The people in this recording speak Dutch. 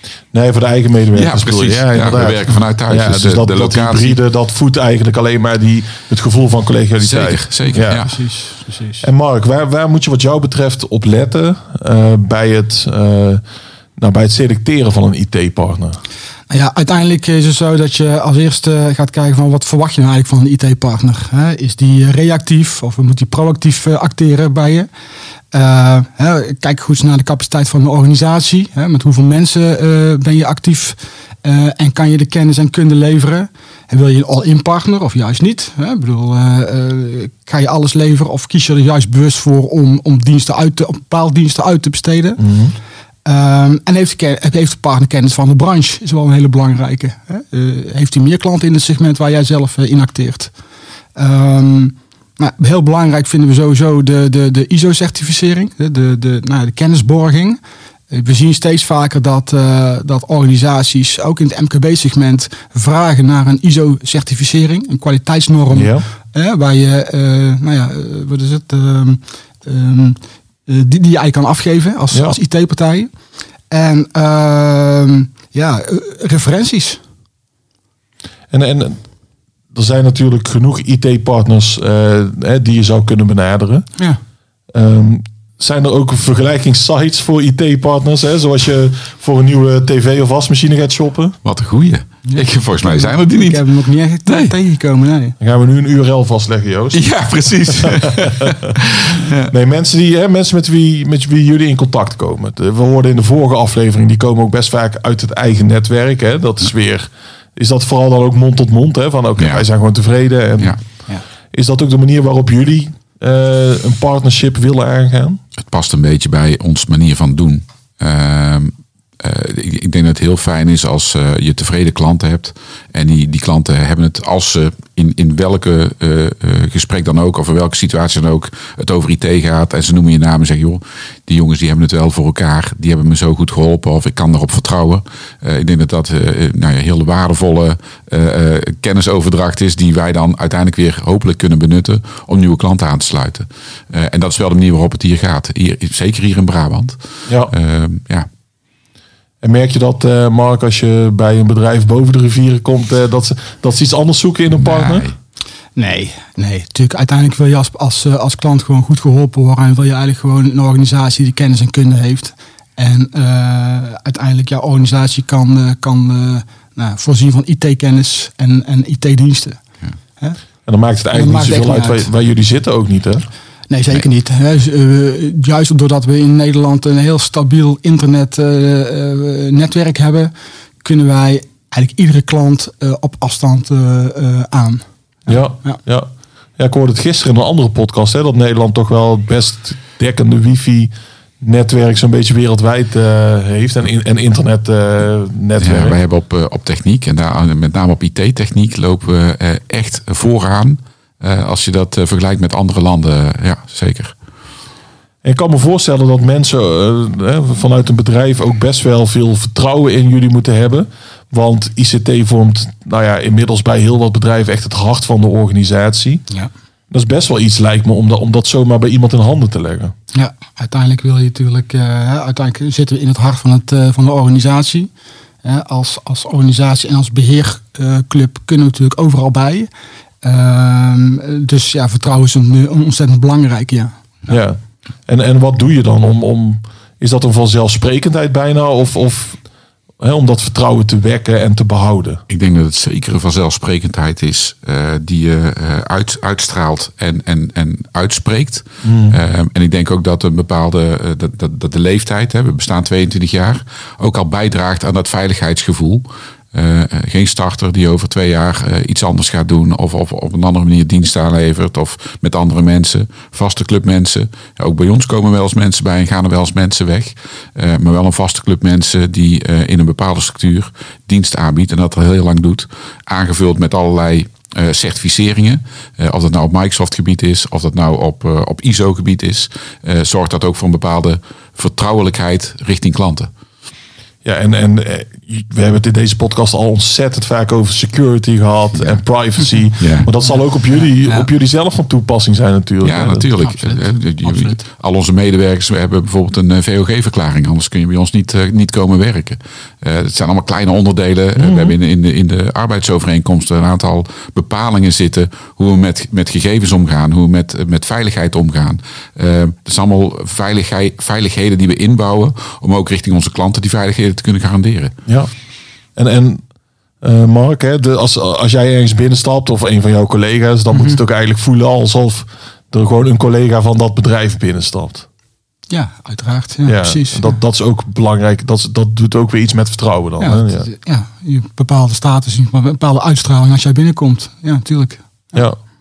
Nee, voor de eigen medewerkers. Ja, precies. Ja, inderdaad. we werken vanuit thuis, Ja, dus, dus, eh, dat, de dat locatie- hybride, dat voedt eigenlijk alleen maar die, het gevoel van collegialiteit. Zeker, zeker. Ja. Precies, precies. En Mark, waar, waar moet je wat jou betreft op letten eh, bij, het, eh, nou, bij het selecteren van een IT-partner? Nou ja, uiteindelijk is het zo dat je als eerste gaat kijken van wat verwacht je nou eigenlijk van een IT-partner. Is die eh, reactief of moet die proactief eh, acteren bij je? Eh, kijk goed naar de capaciteit van de organisatie. Met hoeveel mensen ben je actief en kan je de kennis en kunde leveren? En wil je een all-in partner of juist niet? Ik bedoel, ga je alles leveren of kies je er juist bewust voor om, om diensten uit te, om bepaalde diensten uit te besteden? Ehm, en heeft de, heeft de partner kennis van de branche? Is wel een hele belangrijke. Hè? Eh, heeft hij meer klanten in het segment waar jij zelf eh, in acteert? Ehm, nou, heel belangrijk vinden we sowieso de, de, de ISO-certificering, de, de, de, nou, de kennisborging. Eh, We zien steeds vaker dat, dat organisaties, ook in het MKB-segment, vragen naar een ISO-certificering, een kwaliteitsnorm. Ja. Waar je, nou ja, wat is het? ehm, ehm, eh, die, die je eigenlijk kan afgeven als, Ja. als IT-partij. En ehm, ja, eh, referenties. En, en er zijn natuurlijk genoeg IT-partners eh, hè, die je zou kunnen benaderen. Ja. Ehm, zijn er ook vergelijkingssites voor IT-partners? Hè, zoals je voor een nieuwe tv of wasmachine gaat shoppen? Wat een goeie. Ik, volgens mij zijn er die Ik niet. heb hem nog niet echt Nee. tegengekomen. Nee. Dan gaan we nu een URL vastleggen, Joost. Ja, precies. Nee, mensen, die, hè, mensen met, wie, met wie jullie in contact komen. De- We hoorden in de vorige aflevering, die komen ook best vaak uit het eigen netwerk. Hè. Dat is weer, is dat vooral dan ook mond tot mond? Hè? Van oké, Ja. wij zijn gewoon tevreden. En ja. Ja. Is dat ook de manier waarop jullie eh, een partnership willen aangaan? het past een beetje bij ons manier van doen. Ehm, eh, ik, ik denk dat het heel fijn is als eh, je tevreden klanten hebt. En die, die klanten hebben het als ze in, in welke eh, gesprek dan ook, of in welke situatie dan ook, het over IT gaat. En ze noemen je naam en zeggen, joh, die jongens die hebben het wel voor elkaar. Die hebben me zo goed geholpen of ik kan erop vertrouwen. Ik denk dat dat nou ja, heel waardevolle kennisoverdracht is. Die wij dan uiteindelijk weer hopelijk kunnen benutten om nieuwe klanten aan te sluiten. En dat is wel de manier waarop het hier gaat. Hier, zeker hier in Brabant. Ja. Ehm, ja. En merk je dat, eh, Mark, als je bij een bedrijf boven de rivieren komt, eh, dat, ze, dat ze iets anders zoeken in een partner? Nee. Nee, nee. Natuurlijk, uiteindelijk wil je als, als, eh, als klant gewoon goed geholpen worden. En wil je eigenlijk gewoon een organisatie die kennis en kunde heeft. En uiteindelijk jouw organisatie kan, kan nou, voorzien van IT-kennis en, en IT-diensten. En dan maakt het eigenlijk niet zoveel uit waar, waar jullie zitten ook niet, hè? Nee, zeker niet. Hè. Eh, juist doordat we in Nederland een heel stabiel internetnetwerk hebben, kunnen wij eigenlijk iedere klant eh, op afstand eh, eh, aan. Ja, ja. Ja. ja. ik hoorde het gisteren in een andere podcast, hè, dat Nederland toch wel het best dekkende wifi-netwerk zo'n beetje wereldwijd eh, heeft en, in, en internetnetwerk. Ja, wij hebben op, eh, op techniek en daar, met name op IT-techniek lopen we eh, echt vooraan. Eh, als je dat eh, vergelijkt met andere landen, ja, zeker. Ik kan me voorstellen dat mensen eh, hè, vanuit een bedrijf ook best wel veel vertrouwen in jullie moeten hebben. Want ICT vormt nou ja, inmiddels bij heel wat bedrijven echt het hart van de organisatie. Ja. Dat is best wel iets, lijkt me, om dat, om dat zomaar bij iemand in handen te leggen. Ja, uiteindelijk wil je natuurlijk, eh, uiteindelijk zitten we in het hart van, het, eh, van de organisatie. Hè, als, als organisatie en als beheerclub kunnen we natuurlijk overal bij. Ehm, dus ja, vertrouwen is ontzettend belangrijk, ja. Ja. En, en wat doe je dan om, om is dat een vanzelfsprekendheid bijna? Of, of hè, om dat vertrouwen te wekken en te behouden? Ik denk dat het zeker een vanzelfsprekendheid is eh, die je eh, uit, uitstraalt en, en, en uitspreekt. Eh, en ik denk ook dat een bepaalde eh, dat, dat, dat de leeftijd, hè, we bestaan 22 jaar, ook al bijdraagt aan dat veiligheidsgevoel. Eh, eh, geen starter die over twee jaar eh, iets anders gaat doen of, op een andere manier dienst aanlevert of met andere mensen, vaste clubmensen. Ja, ook bij ons komen wel eens mensen bij en gaan er wel eens mensen weg. Maar wel een vaste club mensen die in een bepaalde structuur dienst aanbiedt en dat al heel lang doet. Aangevuld met allerlei certificeringen. Eh, of dat nou op Microsoft gebied is, of dat nou op, op ISO gebied is. zorgt dat ook voor een bepaalde vertrouwelijkheid richting klanten. Ja, en, en we hebben het in deze podcast al ontzettend vaak over security gehad en privacy. Ja. Maar dat zal ook op jullie, Ja. op jullie zelf van toepassing zijn natuurlijk. Ja, hè. natuurlijk. Absoluut. Eh, jullie- Absoluut. Al onze medewerkers we hebben bijvoorbeeld een eh, VOG-verklaring. Anders kun je bij ons niet, eh, niet komen werken. Eh, het zijn allemaal kleine onderdelen. Eh, we hebben in, de- in, de, in de arbeidsovereenkomsten een aantal bepalingen zitten. Hoe we met, met gegevens omgaan. Hoe we met, eh, met veiligheid omgaan. Eh het zijn allemaal veiligheid, veiligheden die we inbouwen. Om ook richting onze klanten die veiligheden te kunnen garanderen. Ja. En, en eh, Mark, hè, de, als, als jij ergens binnenstapt of een van jouw collega's, dan moet het ook eigenlijk voelen alsof er gewoon een collega van dat bedrijf binnenstapt. Ja, uiteraard. Ja, Ja, precies. Dat, dat is ook belangrijk. Dat, dat doet ook weer iets met vertrouwen dan. ja, hè? Ja. ja, je bepaalde status, een bepaalde uitstraling als jij binnenkomt. Ja, natuurlijk. Ja.